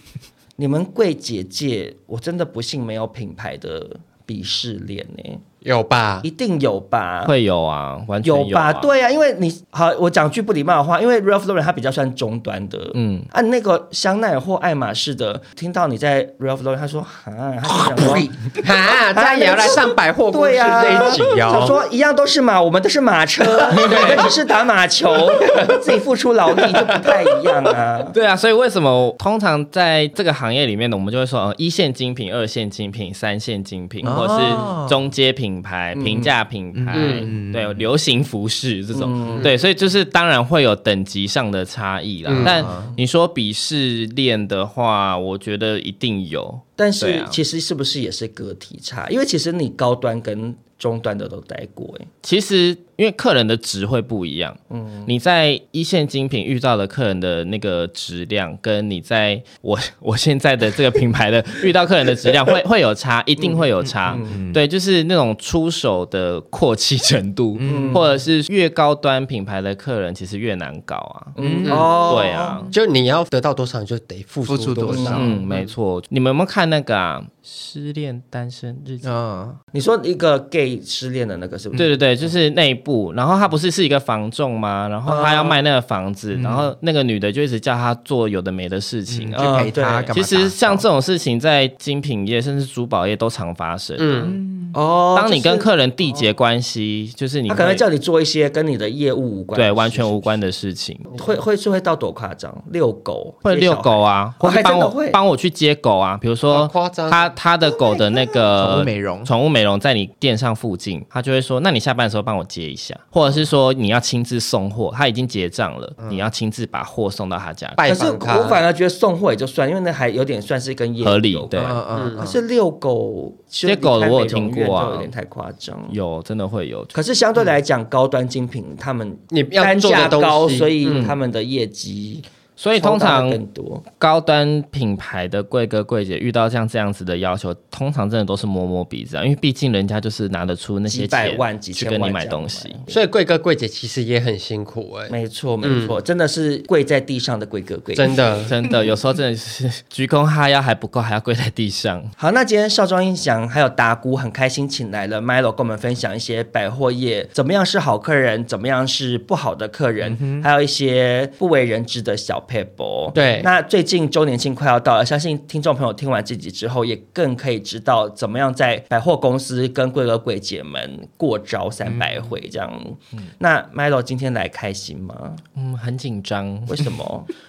你们柜姐界，我真的不信没有品牌的鄙视链呢。有吧一？定有吧？会有啊，完全有吧？，啊对啊，因为你好，我讲句不礼貌的话，因为 Ralph Lauren 它比较算终端的，嗯嗯，按、那个香奈儿或爱马仕的，听到你在 Ralph Lauren，他说啊，他就想哦说。 哈，他也要来上百货公对司呀、这一集想哦。说一样都是 马，我们都是马车，我们只是打马球，自己付出劳力就不太一样啊。对啊，所以为什么通常在这个行业里面呢，我们就会说，呃，一线精品、二线精品、三线精品，哦或是中阶品牌、平价品牌，嗯对，流行服饰这种，对，所以就是当然会有等级上的差异啦。但嗯你说鄙视链的话，我觉得一定有。但对是啊其实是不是也是个体差？因为其实你高端跟中端的都待过、欸，其实，因为客人的值会不一样，嗯，你在一线精品遇到的客人的那个质量，跟你在我 我现在的这个品牌的遇到客人的质量 会会有差，一定会有差，对，就是那种出手的阔气程度，或者是越高端品牌的客人其实越难搞啊，嗯，哦对，啊，就你要得到多少，你就得付付出出多多少少。嗯，没错，你们有没有看那个啊？失恋单身日记嗯，你说一个 gay 失恋的那个是不是？对对对，就是那一部，然后他不是是一个房仲吗？然后他要卖那个房子，然后那个女的就一直叫他做有的没的事情。哦嗯去陪他对干嘛？其实像这种事情，在精品业甚至珠宝业都常发生。嗯，哦，当你跟就是哦客人缔结关系，就是你他可能会会叫你做一些跟你的业务无关的事，对完全无关的事情，会会是会到多夸张，遛狗会遛狗，啊，或哦还是帮真的我会帮我去接狗啊，比如好说夸张他他的狗的那宠个物美容宠物美容在你店上附近，他就会说，那你下班的时候帮我接一下，或者是说你要亲自送货，他已经结账了，你要亲自把货送到他家，拜可是访他。我反而觉得送货也就算，因为那还有点算是跟业务合理有关对。嗯可是遛狗就接啊狗的离开我有美容听过院啊就有点太夸张。有真的会有，可是相对来讲，高端精品他们你要单做的价东西高，所以嗯他们的业绩所以通收到常的更多。高端品牌的贵哥贵姐遇到像这样子的要求，通常真的都是摸摸鼻子啊，因为毕竟人家就是拿得出那几些百钱万、几去千跟万你这买嗯样东西。所以贵哥贵姐其实也很辛苦哎、没错，没错，真的是跪在地上的贵哥贵。真的。 真的，有时候真的是鞠躬哈腰还不够，还要跪在地上。好，那今天少庄印象还有达姑很开心，请来了 Milo 跟我们分享一些百货业怎么样是好客人，怎么样是不好的客人，嗯还有一些不为人知的小 p e 对那最近周年庆快要到了，相信听众朋友听完这集之后，也更可以知道怎么样在百货公司跟贵哥贵姐们过招嗯三百回这样。那 Milo 今天来开心吗？嗯，很紧张，为什么？